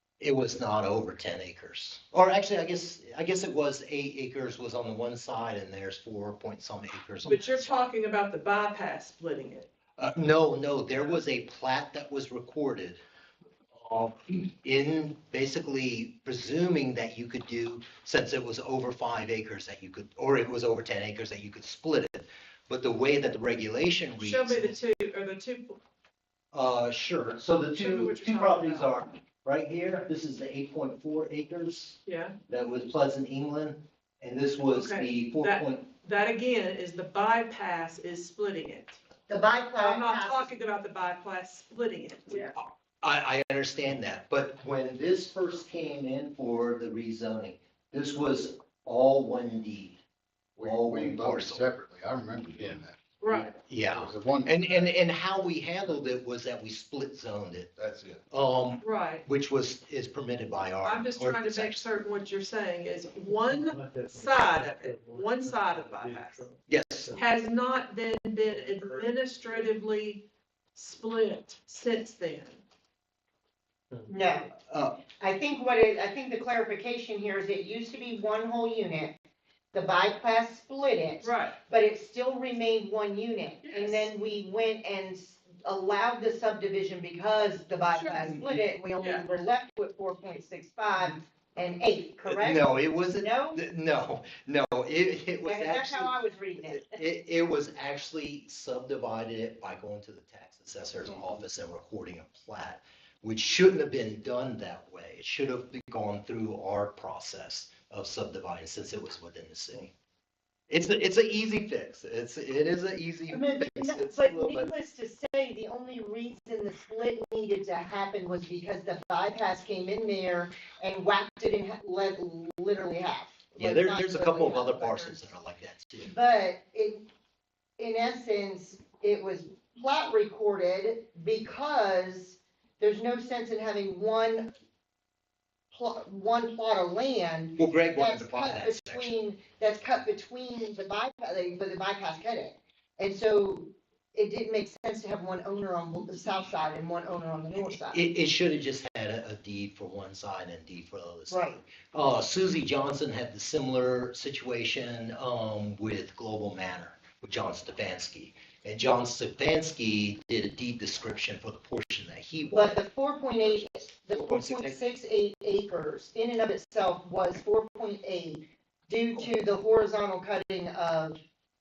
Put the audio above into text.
It was not over ten acres, or actually, I guess, I guess it was eight acres was on the one side and there's four point some acres. on But the you're other side. talking about the bypass splitting it. Uh, no, no, there was a plat that was recorded uh, in basically presuming that you could do, since it was over five acres that you could, or it was over ten acres that you could split it. But the way that the regulation reads. Show me the is- two, or the two, Uh, sure, so the Show me two, what you're two talking properties are about. right here, this is the eight point four acres. yeah, that was Pleasant, England, and this was the Okay, four that- point, that again is the bypass is splitting it. The bypass. I'm not talking about the bypass splitting it. I, I understand that, but when this first came in for the rezoning, this was all one deed. We, all we one voted parcel. separately. I remember doing that. Right. It Yeah, was the one, and, and, and how we handled it was that we split zoned it, that's it. um, Right. which was, is permitted by our. I'm just trying to make ordinance. certain what you're saying is one side of it, one side of bypass, Yes, has not then been administratively split since then. No, uh, I think what it, I think the clarification here is it used to be one whole unit. The bypass split it, Right. but it still remained one unit. Yes. And then we went and s- allowed the subdivision because the bypass split it, we only Yeah. were left with four point six five and eight, correct? no, it wasn't, No? no, no, it, it was Yeah, That's actually. how I was reading it. It, it- it was actually subdivided it by going to the tax assessor's Mm-hmm. office and recording a plat, which shouldn't have been done that way. It should have gone through our process of subdividing since it was within the city. It's, a- it's an easy fix. It's, it is an easy I mean, fix. no, It's a But little bit- needless to say, the only reason the split needed to happen was because the bypass came in there and whacked it in, ha- let, literally half. Yeah, Like, there, not there's a literally couple of half, other but- parcels that are like that too. But in, in essence, it was plat recorded because there's no sense in having one plot, one plot of land Well, Greg wanted that's to buy cut that section. between, that's cut between the bypass, but the bypass cut it. And so it didn't make sense to have one owner on the south side and one owner on the north side. It, it should have just had a, a deed for one side and deed for the other side. Right. Uh, Susie Johnson had the similar situation, um, with Global Manor, with John Stefanski. And John Stefanski did a deed description for the portion that he But wanted. the four point eight, the four 4.68. point six eight acres in and of itself was four point eight due to the horizontal cutting of